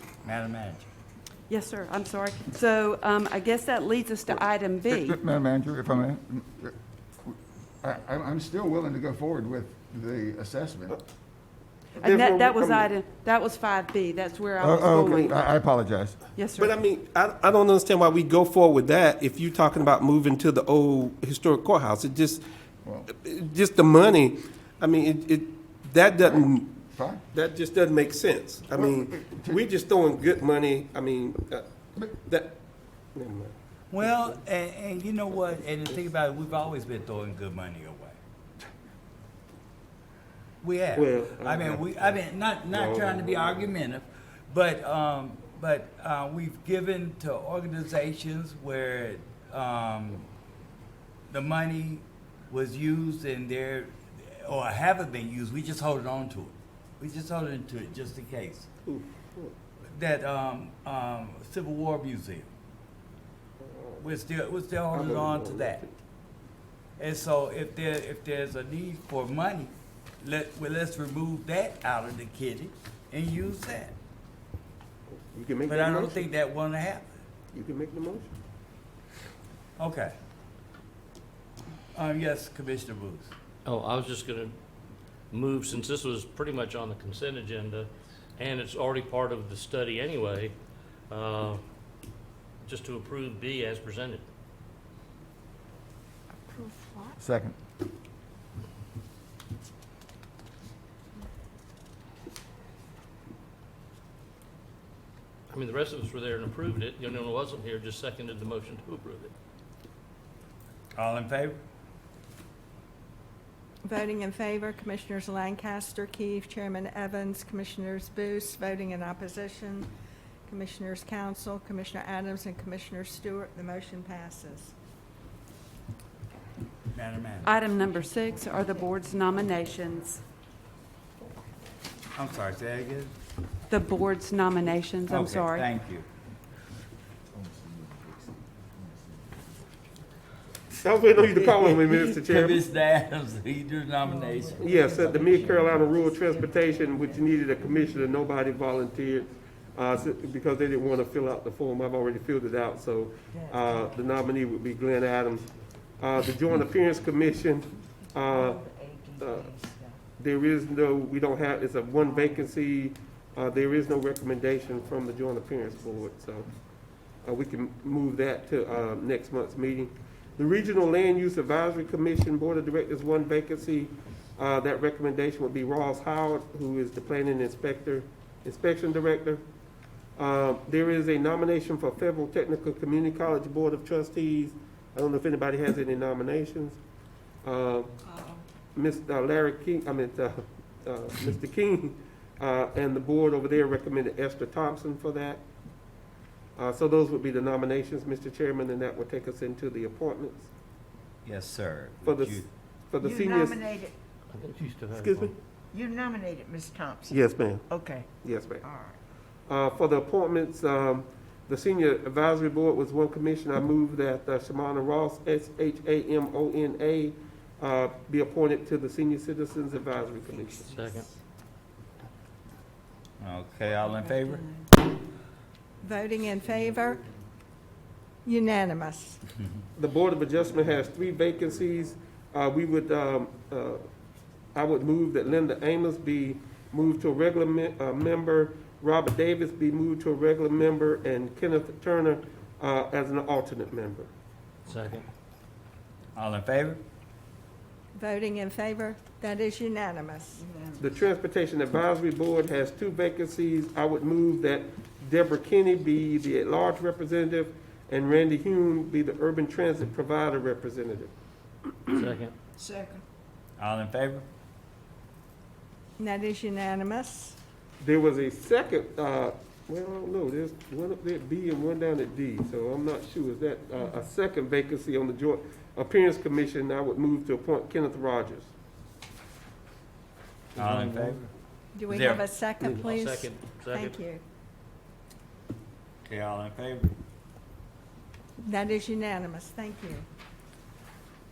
Madam Manager. Yes, sir, I'm sorry. So um, I guess that leads us to item B. Madam Manager, if I may, I, I'm I'm still willing to go forward with the assessment. And Therefore, that, we that was come to- item, that was 5B, that's where I Oh, was oh, okay. going. I I apologize. Yes, But I sir. mean, I, I don't understand why we go forward with that if you're talking about moving to the old historic courthouse. It just, it- just the money, I mean, it, it, that doesn't, Fine. that just doesn't make sense. I mean, we just throwing good money, I mean, uh, that, never mind. Well, and, and you know what, and the thing about it, we've always been throwing good money away. We have. Well, I mean, we, I mean, not, not trying to be argumentative, but, um, but, uh, we've given to organizations where, um, the money was used and there, or haven't been used, we just holding on to it. We just holding to it just in case. That, um, um, Civil War Museum. We're still, we're still holding on to that. And so if there, if there's a need for money, let, well, let's remove that out of the kitty and use that. you can make But I that don't motion. think that wanna happen. You can make the motion. Okay. Um, yes, Commissioner Booth. Oh, I was just gonna move, since this was pretty much on the consent agenda, and it's already part of the study anyway, uh, just to approve B as presented. Second. I mean, the rest of us were there and approved it, the only one who wasn't here just seconded the motion to approve it. All in favor? Voting in favor, Commissioners Lancaster, Keefe, Chairman Evans, Commissioners Booth. Voting in opposition, Commissioners Council, Commissioner Adams, and Commissioner Stewart. The motion passes. Madam Manager. Item number six are the board's nominations. I'm sorry, say that again? The board's nominations, I'm Okay, sorry. Thank you. I was waiting on you to call on me, Mr. Chairman. Commissioner Adams, lead your nomination. Yes, at the Mid-Carolina Rural Transportation, which needed a commissioner, nobody volunteered, uh, s- because they didn't want to fill out the form, I've already filled it out, so, uh, the nominee would be Glenn Adams. Uh, the Joint Appearance Commission, uh, uh, there is no, we don't have, it's a one vacancy, uh, there is no recommendation from the Joint Appearance Board, so, uh, we can move that to, uh, next month's meeting. The Regional Land Use Advisory Commission Board of Directors, one vacancy, uh, that recommendation would be Ross Howard, who is the planning inspector, inspection director. Uh, there is a nomination for Federal Technical Community College Board of Trustees. I don't know if anybody has any nominations. Uh, Mr. Larry King, I mean, uh, uh, Mr. King, uh, and the board over there recommended Esther Thompson for that. Uh, so those would be the nominations, Mr. Chairman, and that would take us into the appointments Yes, sir. for the, Would you- for the You seniors. nominated, I think you still have Excuse me? you nominated Ms. Thompson. Yes, ma'am. Okay, Yes, ma'am. all right. Uh, For the appointments, um, the Senior Advisory Board was one commission. I move that uh, Shamona Ross, S-H-A-M-O-N-A, uh, be appointed to the Senior Citizens Advisory Commission. Second. Okay, all in favor? Voting in favor, unanimous. The Board of Adjustment has three vacancies. Uh, We would, um, uh, I would move that Linda Amos be moved to a regular me- uh, member, Robert Davis be moved to a regular member, and Kenneth Turner uh, as an alternate member. Second. All in favor? Voting in favor, that is unanimous. The Transportation Advisory Board has two vacancies. I would move that Deborah Kenny be the at-large representative and Randy Hume be the urban transit provider representative. Second. Second. All in favor? Mm-hmm. That is unanimous. There was a second, uh, well, I don't know, there's one up there at B and one down at D, so I'm not sure. Is that uh, a second vacancy on the Joint Appearance Commission? I would move to appoint Kenneth Rogers. All in favor? Do we There. have a second, I'll please? Second, Thank second. you. Okay, all in favor? That is unanimous, thank you.